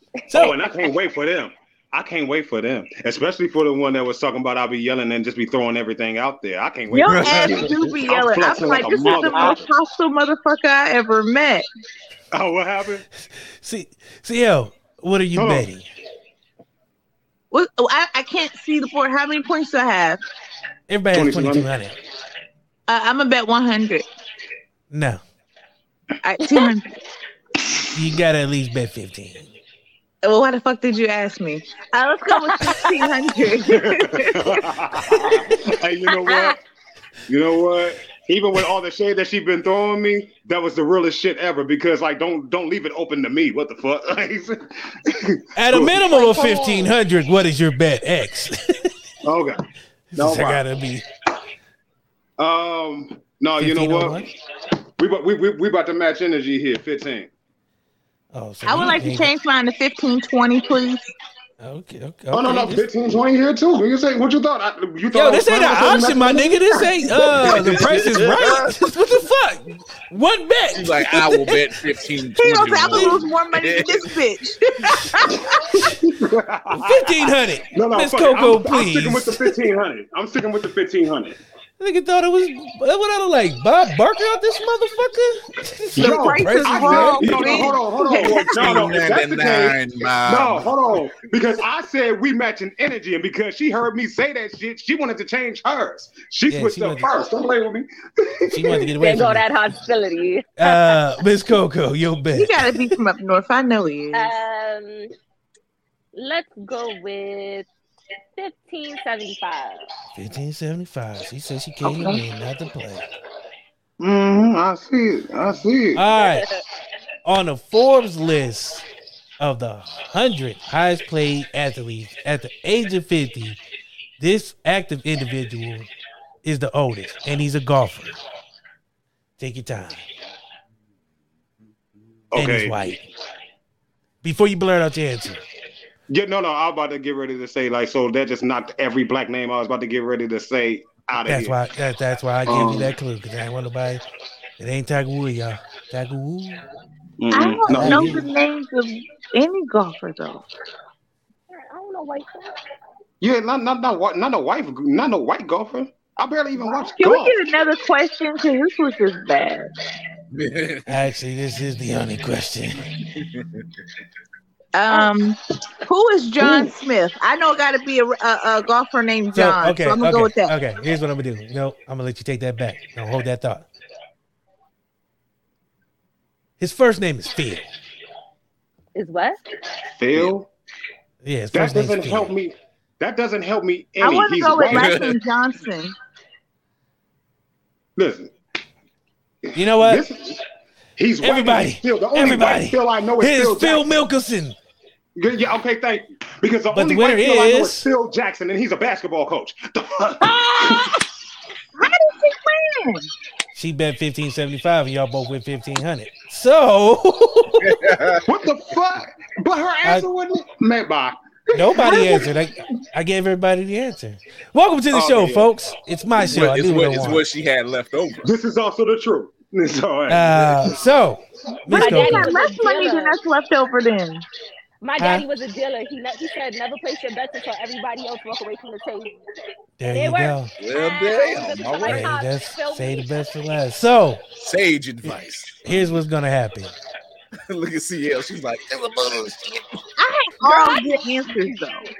oh, and I can't wait for them. I can't wait for them, especially for the one that was talking about I'll be yelling and just be throwing everything out there. I can't wait. Your for them. ass do be yelling. I'm flexing like, a this is the most motherfucker. hostile motherfucker I ever met. Oh, what happened? See, CL, what are you Hold on. betting? What? oh, I, I can't see the board. How many points do I have? Everybody has 2200. 2200. Uh, I'm gonna bet 100. No, I, 200. you gotta at least bet 15. well, why the fuck did you ask me? Uh, let's go with 1500. hey, you know what? You know what? Even with all the shade that she been throwing me, that was the realest shit ever. Because like, don't don't leave it open to me. What the fuck? At a minimum of 1500, what is your bet, X? okay. No No, I problem. gotta be. Um. No, you know what? We, bu- we we we about to match energy here. Fifteen. Oh, so I would you like to ain't- change mine to 1520, please. Okay, okay. Oh no, okay, no, this- fifteen twenty here too. What you say? What you thought? I, you thought I Yo, was this ain't an playing with something option, my that's- nigga. This ain't uh the price is right. what the fuck? One bet. She's like, I will bet 15 He gonna say, I'm gonna 21. lose more money than this bitch. Fifteen hundred. No, no, Miss fuck it. Coco, I'm, I'm please. sticking with the fifteen hundred. I'm sticking with the fifteen hundred. Nigga thought it was what I look like Bob Barker out this motherfucker. The price is I- wrong, No, no, hold on, hold on. No, no, if that's the case, 14.99, no, Mom. hold on. Because I said we matching energy, and because she heard me say that shit, she wanted to change hers. She Yeah, switched she up wanted- first. Don't play with me. She wanted to get away There go from that me. hostility. Uh, Miss Coco, your bet. He gotta be from up north. I know he is. Mm-hmm. Um, let's go with fifteen seventy five. Fifteen seventy five. She said she came in here not to play. Mm-hmm, I see it. I see it. All right. On the Forbes list of the 100 highest paid athletes at the age of 50, this active individual is the oldest, and he's a golfer. Take your time. And he's okay. white. Before you blurt out your answer, Yeah, no, no. I'm about to get ready to say like so. That just knocked every black name I was about to get ready to say out of that's here. why that, that's why I gave you Um, that clue because I ain't want nobody. It ain't Tiger Woods, y'all. Tiger Woods. Mm-mm. I don't No. know the names of any golfer though. I don't know why. Yeah, not not not wa- not a wife, not no white golfer. I barely even watch Can golf. we get another question? Cause this was just bad. Actually, this is the only question. Um, who is John Smith? I know it gotta be a, a, a golfer named So, John. So, okay, I'm gonna okay, go with that. okay. Here's what I'm gonna do. No, I'm gonna let you take that back. No, hold that thought. His first name is Phil. Is what? Phil, Yeah, his that first name doesn't is Phil. help me. That doesn't help me I any. want to He's go with white. Langston Johnson. Listen, You know what? this is, he's white. Everybody, Phil, the only everybody. white Phil I know is Here's Phil. Phil Jackson. Milkerson. Yeah, yeah, okay, thank you. Because the But only the white winner Phil I know is- is Phil Jackson, and he's a basketball coach. How did he win? She bet fifteen seventy five, and y'all both win fifteen hundred. So what the fuck? But her answer wasn't man. Bye. nobody answered. I, I gave everybody the answer. Welcome to the Oh, show, yeah. folks. It's my show. I What- It's do what, what- I it's want. what she had left over. This is also the truth. So, hey, uh, so, Miss My Coco. daddy Got less money than that's left over then. My daddy was a dealer. He ne- he said never place your bets until everybody else walk away from the table. There It you go. worked. Well, Ah, damn. this All is Hey, right. my that's Phil say the best for last. So Sage advice. here's what's gonna happen. Look at CL. She's like, it's a bullshit. I had all good answers though.